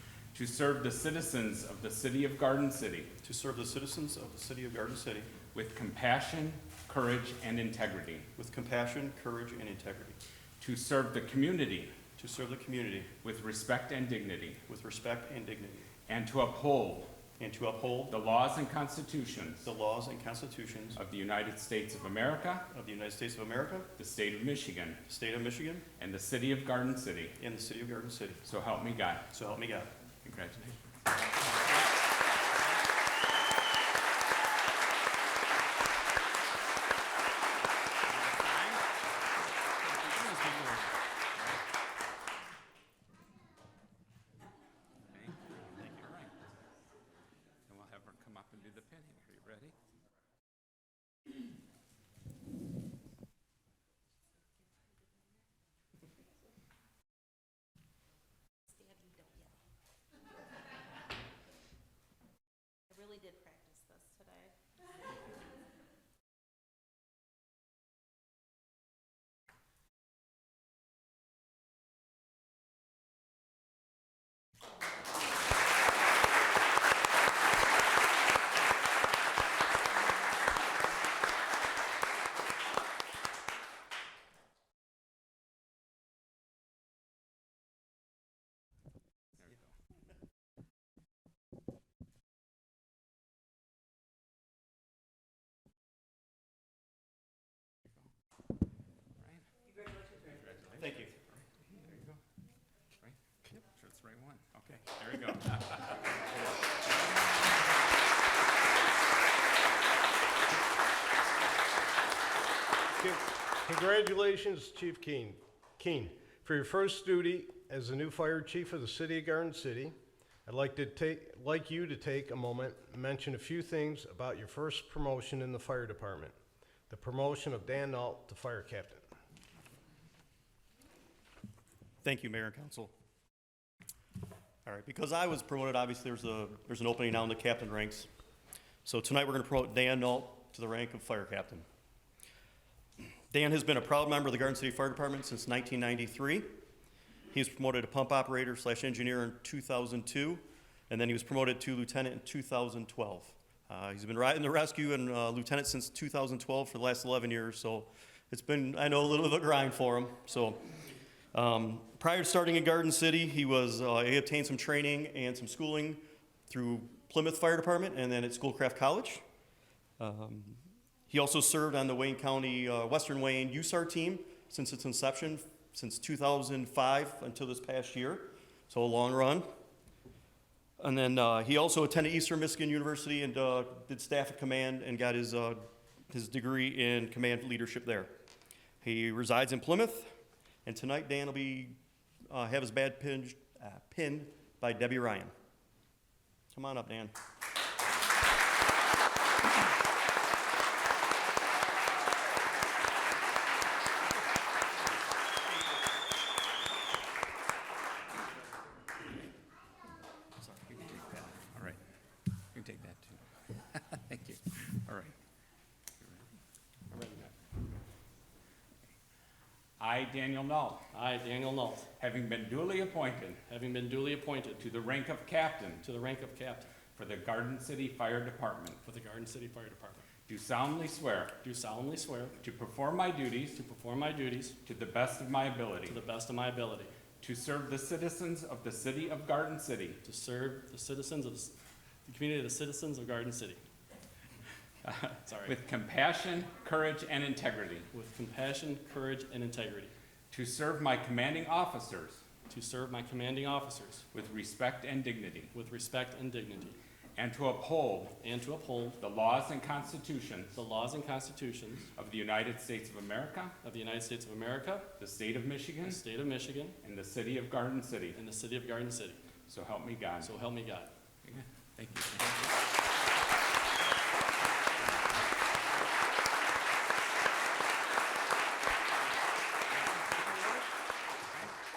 to serve the citizens of the City of Garden City to serve the citizens of the City of Garden City with compassion, courage, and integrity, with compassion, courage, and integrity, to serve the community to serve the community with respect and dignity, with respect and dignity, and to uphold and to uphold the laws and constitutions the laws and constitutions of the United States of America, of the United States of America, the State of Michigan, the State of Michigan, and the City of Garden City. and the City of Garden City. So help me God. So help me God. Congratulations. And we'll have her come up and do the pinning. Are you ready? I really did practice this today. Thank you. There you go. Right? Yep, sure it's the right one. Okay, there we go. Congratulations, Chief Keen, Keen, for your first duty as the new fire chief of the city of Garden City. I'd like to take, like you to take a moment and mention a few things about your first promotion in the fire department. The promotion of Dan Nault to fire captain. Thank you, Mayor and Council. All right, because I was promoted, obviously, there's a, there's an opening now in the captain ranks. So tonight, we're going to promote Dan Nault to the rank of fire captain. Dan has been a proud member of the Garden City Fire Department since 1993. He was promoted to pump operator slash engineer in 2002, and then he was promoted to lieutenant in 2012. Uh, He's been riding the rescue and uh, lieutenant since 2012 for the last 11 years, so it's been, I know, a little bit of a grind for him, so. Um, prior to starting in Garden City, he was uh, he obtained some training and some schooling through Plymouth Fire Department and then at Schoolcraft College. Um, he also served on the Wayne County uh, Western Wayne USAR team since its inception, since 2005 until this past year, so a long run. And then uh, he also attended Eastern Michigan University and uh, did staff at command and got his uh, his degree in command leadership there. He resides in Plymouth, and tonight Dan will be, uh, have his badge pinned, uh, pinned by Debbie Ryan. Come on up, Dan. Sorry, you can take that. All right. You can take that too. Thank you. All right. You ready? I, Daniel Null, I, Daniel Nault, having been duly appointed having been duly appointed to the rank of captain to the rank of captain for the Garden City Fire Department, for the Garden City Fire Department, do solemnly swear do solemnly swear to perform my duties to perform my duties to the best of my ability, to the best of my ability, to serve the citizens of the City of Garden City to serve the citizens of, the community of the citizens of Garden City. Sorry. with compassion, courage, and integrity, With compassion, courage, and integrity, to serve my commanding officers to serve my commanding officers with respect and dignity, with respect and dignity, and to uphold and to uphold the laws and constitutions the laws and constitutions of the United States of America, of the United States of America, the state of the Michigan, state of Michigan, and the city of Garden City. and the city of Garden City. So help me God. So help me God. Thank you.